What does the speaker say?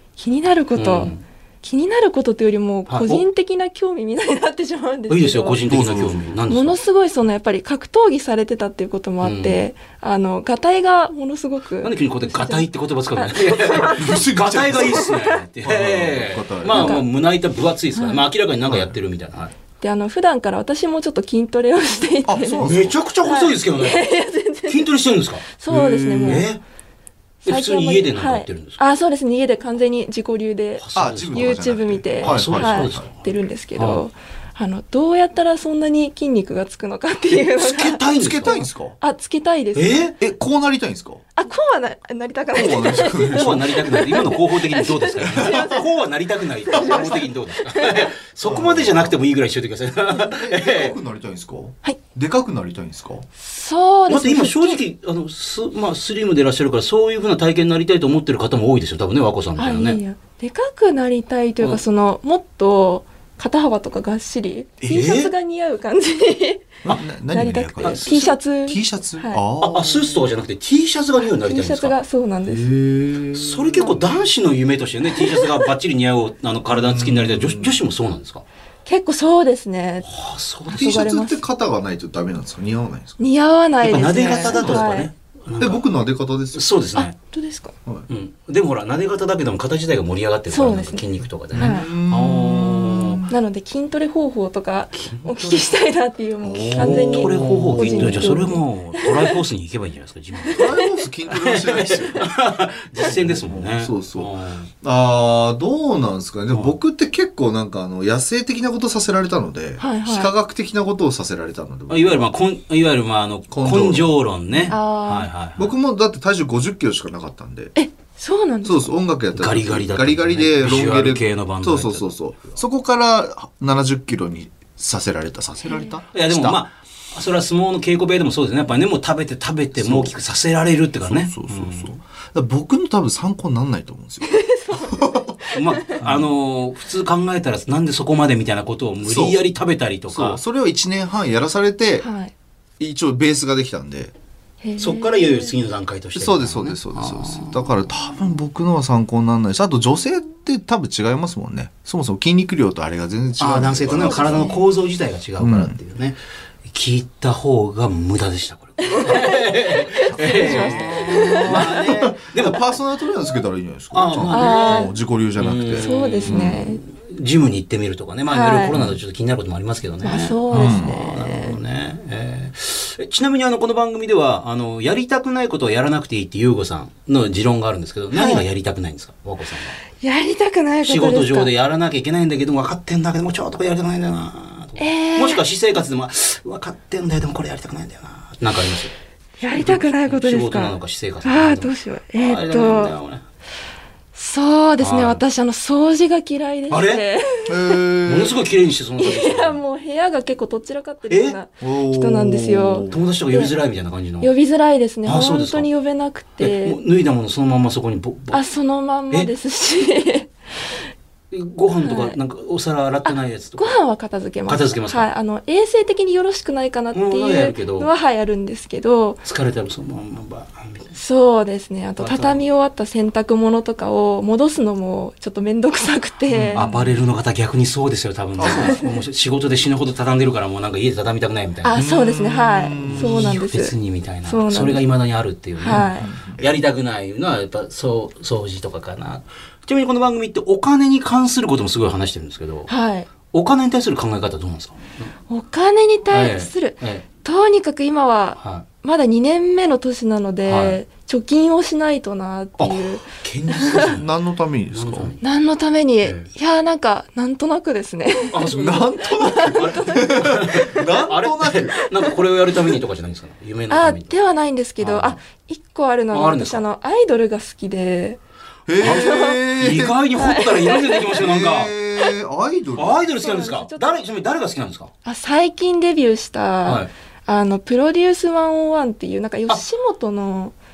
気になること、うん気になることというよりもはい個人的な興味みたいになってしまうんですけどいいですよ、個人的な興どうぞどう味。何ものですすごいそのやっぱり格闘技されてたっていうこともあって、あのガタイがものすごくかなんで急にここでガタイって言葉使うのあガタイがいいっすねって。えガタえイまあ、もう胸板分厚いですからね。まあ、明らかになんかやってるみたいな。はいであの普段から私もちょっと筋トレをしていてあそうめちゃくちゃ細いですけど ね。筋トレしてるんですかそうですねもうええ普通に家でなんかやってるんですかはい、あそうですね家で完全に自己流であジムとかじゃな YouTube くて見て、はいそうはいですはそうい、ですやってるんですけど、はあのどうやったらそんなに筋肉がつくのかっていうのつけがたいんですつかけたいんですかあつけたいですええこうなりたい んですかこあこうはななりたくないですうなりたくないこうはなりたくない。今の方法的にどう ですか。こうはなりたくない。方法的にどうですか。 そこまでじゃなくてもいいぐらいにしといてください。えでかくなりたいんですかはいでかくなりたいんですかそうでだっすてね今正直あのスまあスリムでいらっしゃるからそういうふうな体験になりたいと思ってる方も多いですよ。多分ね和子さんみあたいいなやね。いやでかくなりたいというか、うんそのもっと肩幅とかがっしりえ T シャツが似合う感じになな何りがたやくかてら T シャツ T シャツ、はいああスーツとかじゃなくて T シャツが似合うようになりた T いんでシャすツかが。そうなんです、へえそれ結構男子の夢としてね T シャツがバッチリ似合う あの体つきになりたい女子女子もそうなんですか。結構そうですねあそうです。 T シャツって肩がないとダメなんですか似合わないんですか似合わなやいっですぱね撫で方だとかね。え僕の出方ですよそうですはい、あね本。当ですかはいうん、でもほら撫で方だけでも肩自体が盛り上がってるから、そうなでんかすね筋肉とかでね、はああい、なので筋トレ方法とかお聞きしたいなっていうもう完全にこれ方法筋トレじゃあそれ個人のもうトライコースに行けばいいんじゃないですか 自分ライオンス筋トレはしてないですよ。実践ですもんねそうそうあああ、どうなんですかね。でもうん僕って結構なんかあの、野生的なことさせられたので、はいはい非科学的なことをさせられたので、ーいわゆるまあこんいわゆるまああの根性論根性論ねあーはいはいはい僕もだって体重50キロしかなかったんで、えそうなんですそうかそう、音楽やったガリガリだったガリガリで、ロビジュンア毛ルで。系のバンドそうだったそうそうそう。そこから70キロにさせられた。させられたいやでもまあそれは相撲の稽古部屋でもそうですねやっぱねもう食べて食べてもう大きくさせられるってからねそうそうそうそう。だから僕の多分参考にならないと思う んですよ。うんまああのー普通考えたらなんでそこまでみたいなことを無理やり食べたりとそかう。それを1年半やらされて、はい一応ベースができたんで。へーそこからいよいよ次の段階としてそうです、そうです、そうです、そうです。だから多分僕のは参考にならないし、あと女性って多分違いますもんね。そもそも筋肉量とあれが全然違うああ男性とねだから体の構造自体が違うからっていうね、聞いた方が無駄でしたこれ まあねでもパーソナルトレーナーつけたらいいんじゃないですか。あーちゃんとまあねうん自己流じゃなくて。そうですね、ジムに行ってみるとかねまあいろいはろいコロナでちょっと気になることもありますけどね、まあそうですね、なるほどね。えーえちなみにあのこの番組ではあのやりたくないことをやらなくていいってゆうごさんの持論があるんですけど、何がやりたくないんですか、和子さんは。やりたくないことです仕か事上でやらなきゃいけないんだけど分かってんだけどもうちょっとこれやりたくないんだよなとか、えーもしくは私生活でもあ分かってんだよでもこれやりたくないんだよななんかありますやりたくないことですか仕事なのか私生活なのかああどうしようえあーれっだけなんだよと俺そうですねはい私あの掃除が嫌いでしてあれへものーすごい綺麗にしてその時 いやもう部屋が結構どちらかってるような人なんですよ友達とか呼びづらいみたいな感じの呼びづらいですねあそうで本すか当に呼べなくえてもう脱いだものそのまんまそこにぼぼあそのまんまですしご飯とはかいなんかお皿洗ってないやつとか ご飯は片付けます片付けますかはいあの衛生的によろしくないかなってもうはやるいけうどのははやるんですけど疲れたらそのまんまバーンみたいなそうですねあとわかる畳終わった洗濯物とかを戻すのもちょっと面倒くさくてアパレルの方逆にそうですよ多分ねもう仕事で死ぬほど畳んでるからもうなんか家で畳みたくないみたいなあそうですねはいそうなんでいいよ別すにみたいなそうそなんですれがいまだにあるっていうね、はいやりたくないのはやっぱそう掃除とかかなちなみにこの番組ってお金に関することもすごい話してるんですけどはいお金に対する考え方どうなんですかお金に対する、えええとにかく今えははいまだ2年目の年なので、はい貯金をしないとなっていう 堅実ですね何のためにですか何のために何のためえに、いやーなんかなんとなくです ねあそうなんとなく。あなれんとなく。なんかこれをやるためにとかじゃないんですか夢のたあめにではないんですけど、はいあ一個あるのあはあるんです私かあのアイドルが好きでへー意外に掘ったら色々出てきましたよなんかへーアイドル。アイドル好きなんですかそうなん誰ちなみに誰が好きなんですかあ最近デビューした、はいあのプロデュース101っていうなんか吉本の